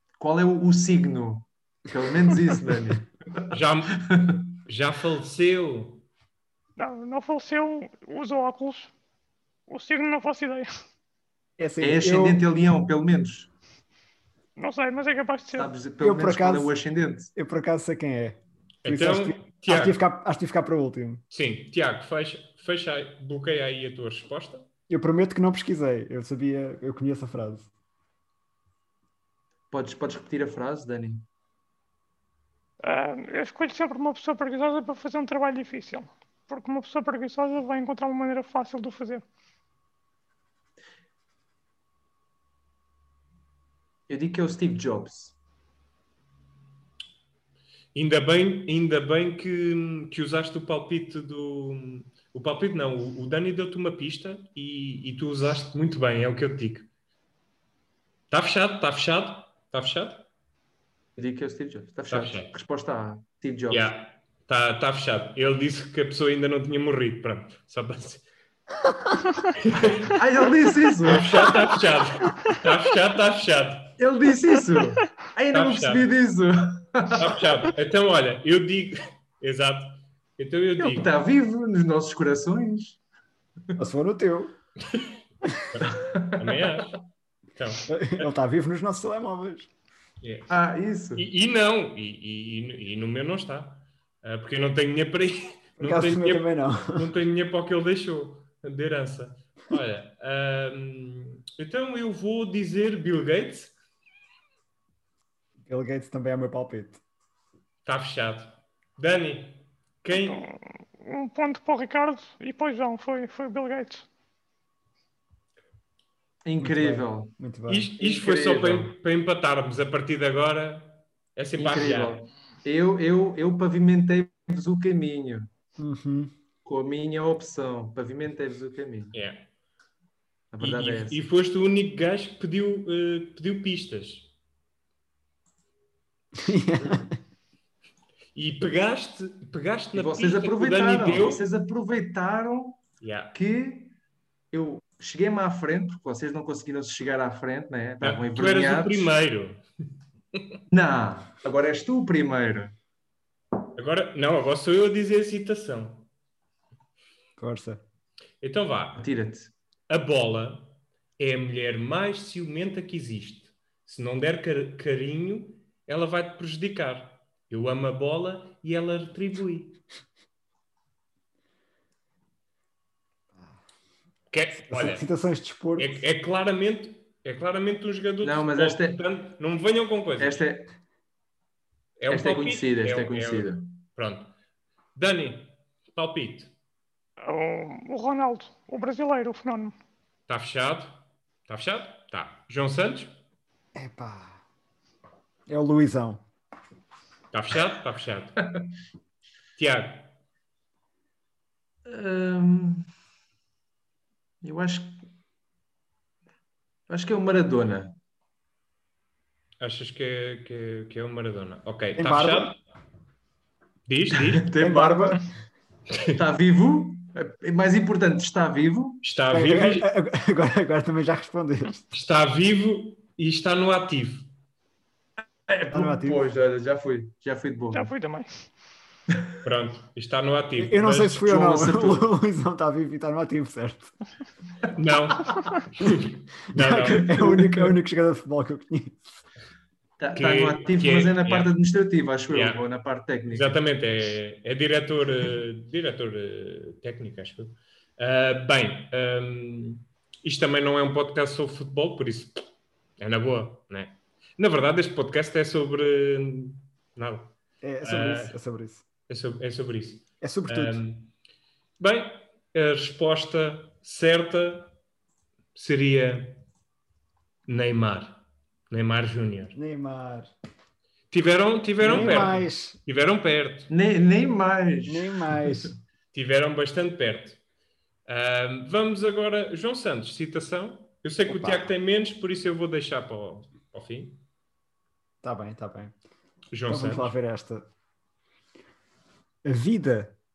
Qual é o, o signo? Pelo menos isso, Dani. Já, já faleceu. Não, não faleceu, usa óculos. O signo não faço ideia. É assim, É eu- ascendente a leão, pelo menos. Não sei, mas é capaz de ser. Sabes, pelo Eu, por menos, qual é acaso- o ascendente. Eu, por acaso sei quem é. Por isso Então, acho que- Acho que, ia Tiago, ficar, acho que ia ficar para o último. sim, Tiago, fecha, fecha aí, bloqueia aí a tua resposta. Eu prometo que não pesquisei. Eu sabia, eu conheço a frase. Podes, podes repetir a frase, Dani? Ah, eu escolho sempre uma pessoa preguiçosa para fazer um trabalho difícil. Porque uma pessoa preguiçosa vai encontrar uma maneira fácil de o fazer. Eu digo que é o Steve Jobs. Ainda bem, ainda bem que, que usaste o palpite do. O palpite não, o, o Dani deu-te uma pista e, e tu usaste muito bem, é o que eu te digo. Está fechado, está fechado, está fechado? Eu digo que é o Steve Jobs. Está Está fechado. fechado. Resposta A: Steve Tá. Jobs. Yeah. Está tá fechado. Ele disse que a pessoa ainda não tinha morrido. Pronto, só para dizer. Ah, ele disse isso! Já está tá fechado. Está fechado, está fechado. Ele disse isso! Ainda Tá não fechado. percebi disso! Está fechado. Então, olha, eu digo. Exato. Então eu Ele digo. está vivo nos nossos corações. Ou se for no teu. Também acho. Então, Ele está vivo nos nossos telemóveis. yeah. Ah, isso! E, e não, e, e- e no meu não está. Ah, porque eu não tenho dinheiro para, i- Não Acaso tenho também, dinheiro- também não. não tenho dinheiro para o que ele deixou de herança. Olha, hum, então eu vou dizer Bill Gates, Bill Gates também é o meu palpite. está Tá fechado. Dani, quem? Um ponto para o Ricardo e para o João, foi, foi o Bill Gates. Incrível. Muito bem. Isto, isto foi só para, Incrível. em- para empatarmos. A partir de agora é sempre a piada. Incrível. Eu, eu, eu pavimentei-vos o caminho Uhum. com a minha opção. Pavimentei-vos o caminho. É. A E, verdade é essa. e- e foste o único gajo que pediu, eh, que pediu pistas. E pegaste, pegaste E na vocês pista que o Dani aproveitaram, deu. vocês aproveitaram Yeah. que eu cheguei-me à frente, porque vocês não conseguiram chegar à frente, né? Estavam tu eras o envergonhados. primeiro. Não, agora és tu o primeiro. Agora, não, agora sou eu a dizer a citação. Força. Então vá. Tira-te. A bola é a mulher mais ciumenta que existe. Se não der car- carinho, ela vai te prejudicar. Eu amo a bola e ela retribui. Quer- é, olha, Citações de desporto. é, é claramente, é claramente um jogador de Não, mas futebol, esta é- portanto, não me venham com coisas. Esta é, um esta palpite, é conhecida, esta um- é conhecida. pronto. Dani, palpite. Um, O, o Ronaldo, o brasileiro, o fenómeno. Está Tá fechado? Está fechado? Está. João Santos? Epá. É o Luizão. Está fechado? Está fechado. Tiago, Hum, eu acho que. Acho que é o Maradona. achas que é, que é, que é o Maradona? Ok, Tem está barba? fechado? Diz, diz. Tem barba, está vivo. É mais importante, está vivo. Está tá vivo, Agora, agora- agora também já respondeste. está vivo e está no ativo. É, Está no ativo. pois, olha, já fui, já fui de boa. Já fui também. Pronto, está no ativo. Eu não Mas- um sei se fui ou João não. acertou. O Luizão está vivo e está no ativo, certo? Não. não, não. É o único, é o único jogador de futebol que eu conheço. Está Que- Tá, no ativo, que é- mas é na yeah. parte administrativa, acho Yeah. eu, ou na parte técnica. Exatamente, é, é diretor, eh, diretor eh, técnico, acho que. bem, hum, isto também não é um podcast sobre futebol, por isso é na boa, né? Na verdade, este podcast é sobre hum, nada, É sobre Ah. isso. É sobre isso. é sobre, é sobre isso. É sobretudo. Hum, bem, a resposta certa seria Neymar, Neymar Júnior. Neymar. Tiveram, tiveram Nem perto, mais. tiveram perto. Nem, nem mais. Nem mais. Tiveram bastante perto. Ahm, vamos agora, João Santos, citação. Eu sei que o Opa. Tiago tem menos, por isso eu vou deixar para o, para o fim. Está Tá bem, está bem. João Então vamos lá Santos. ver esta. A vida